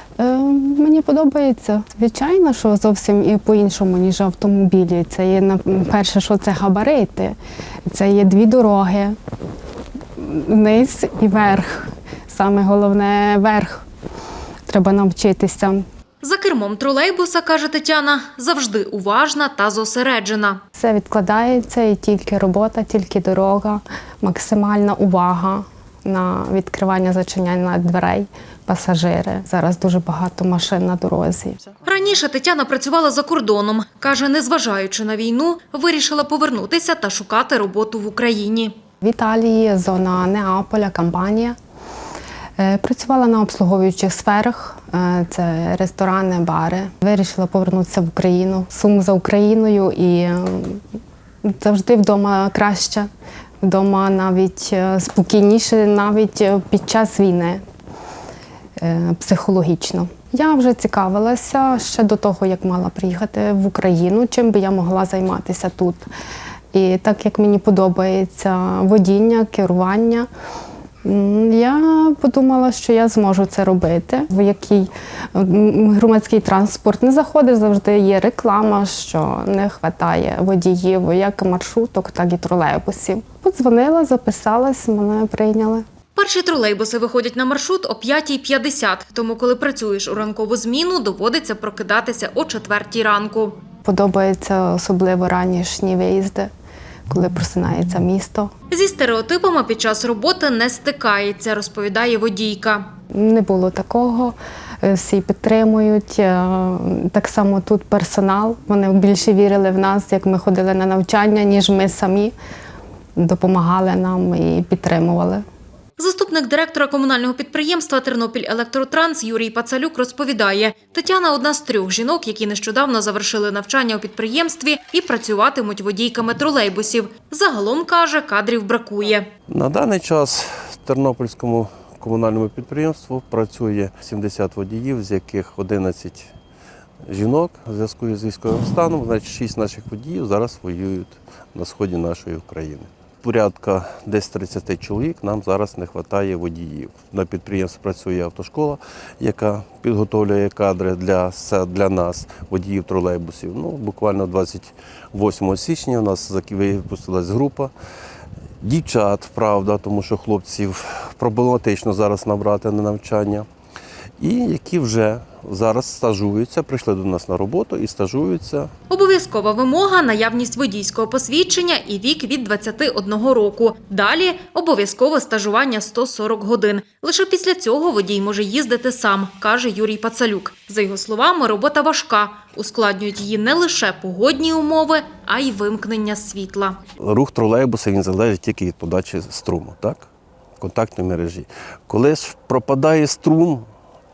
Е, мені подобається. Звичайно, що зовсім і по-іншому, ніж автомобілі. Це є перше, що це габарити. Це є дві дороги, низ і верх. Саме головне верх. Треба навчитися. За кермом тролейбуса, каже Тетяна, завжди уважна та зосереджена. Все відкладається і тільки робота, тільки дорога, максимальна увага на відкривання зачиняння дверей, пасажири. Зараз дуже багато машин на дорозі. Раніше Тетяна працювала за кордоном. Каже, незважаючи на війну, вирішила повернутися та шукати роботу в Україні. В Італії зона Неаполя, кампанія. Е, Працювала на обслуговуючих сферах, Е, це ресторани, бари. Вирішила повернутися в Україну. Сум за Україною і завжди вдома краще. Вдома навіть е, спокійніше, навіть під час війни психологічно. Я вже цікавилася ще до того, як мала приїхати в Україну, чим би я могла займатися тут. І так як мені подобається водіння, керування, м, я подумала, що я зможу це робити. В який громадський транспорт не заходиш, завжди є реклама, що не вистачає водіїв, як маршруток, так і тролейбусів. Подзвонила, записалась, мене прийняли. Перші тролейбуси виходять на маршрут о 5.50, тому коли працюєш у ранкову зміну, доводиться прокидатися о 4 ранку. Подобаються особливо ранішні виїзди, коли просинається місто. Зі стереотипами під час роботи не стикається, розповідає водійка. Не було такого. е, Всі підтримують. е, Так само тут персонал. Вони більше вірили в нас, як ми ходили на навчання, ніж ми самі допомагали нам і підтримували. Заступник директора комунального підприємства Тернопіль Електротранс Юрій Пацалюк розповідає, Тетяна одна з трьох жінок, які нещодавно завершили навчання у підприємстві і працюватимуть водійками тролейбусів. Загалом каже, кадрів бракує. На даний час Тернопільському комунальному підприємству працює 70 водіїв, з яких 11 жінок в зв'язку з військовим станом. Значить, 6 наших водіїв зараз воюють на сході нашої України. Порядка десь 30 чоловік нам зараз не вистачає водіїв. На підприємстві працює автошкола, яка підготовлює кадри для, для нас, водіїв тролейбусів. Ну, буквально 28 січня у нас випустилась група дівчат, правда, тому що хлопців проблематично зараз набрати на навчання. І які вже зараз стажуються, прийшли до нас на роботу і стажуються Обов'язкова вимога – наявність водійського посвідчення і вік від 21 року. Далі – обов'язкове стажування 140 годин. Лише після цього водій може їздити сам, каже Юрій Пацалюк. За його словами, робота важка. Ускладнюють її не лише погодні умови, а й вимкнення світла. рух тролейбуса він залежить тільки від подачі струму, так? контактної мережі. Коли ж пропадає струм,